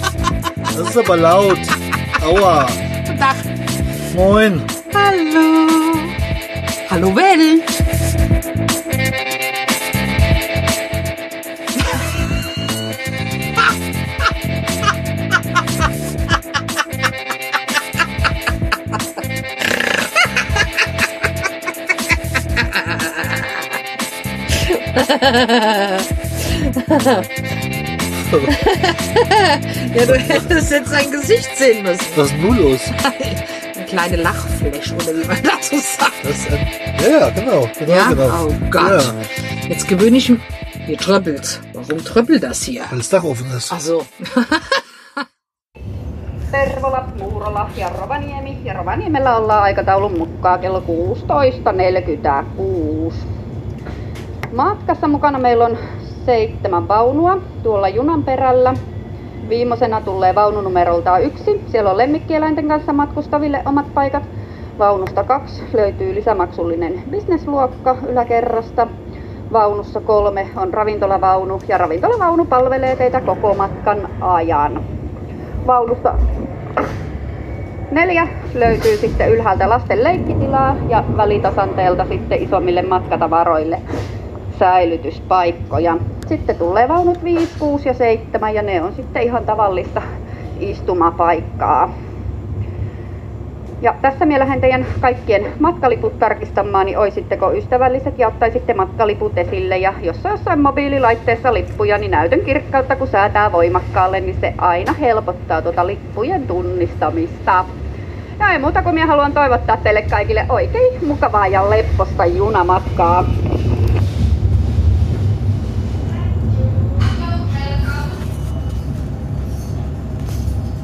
Das ist aber laut. Aua. Guten Tag. Moin. Hallo. Hallo Welt. Ja, du hättest jetzt sein Gesicht sehen müssen. Was ist denn nun los? Eine kleine Lachfläche, oder wie man dazu sagt. Das ist ein, ja, ja, genau. genau, Ja? genau. Oh Gott. Ja, Jetzt gewöhne ich mich. Hier tröppelt. Warum tröppelt das hier? weil das Dach offen ist. Ach so. Tervola, Muurola ja Rovaniemi. Ja Rovaniemellä ollaan aikataulun mukaan kello 16.46. Matkassa mukana meillä on seitsemän vaunua tuolla junan perällä. Viimeisenä tulee vaunu numerolta yksi. Siellä on lemmikkieläinten kanssa matkustaville omat paikat. Vaunusta kaksi löytyy lisämaksullinen bisnesluokka yläkerrasta. Vaunussa kolme on ravintolavaunu ja ravintolavaunu palvelee teitä koko matkan ajan. Vaunusta neljä löytyy sitten ylhäältä lasten leikkitilaa ja välitasanteelta sitten isommille matkatavaroille säilytyspaikkoja. Sitten tulee vaunut 5, 6 ja 7 ja ne on sitten ihan tavallista istumapaikkaa. Ja tässä minä lähden teidän kaikkien matkaliput tarkistamaan, niin oisitteko ystävälliset ja ottaisitte matkaliput esille. Ja jos on jossain mobiililaitteessa lippuja, niin näytön kirkkautta kun säätää voimakkaalle, niin se aina helpottaa tuota lippujen tunnistamista. Ja ei muuta kuin minä haluan toivottaa teille kaikille oikein mukavaa ja lepposta junamatkaa.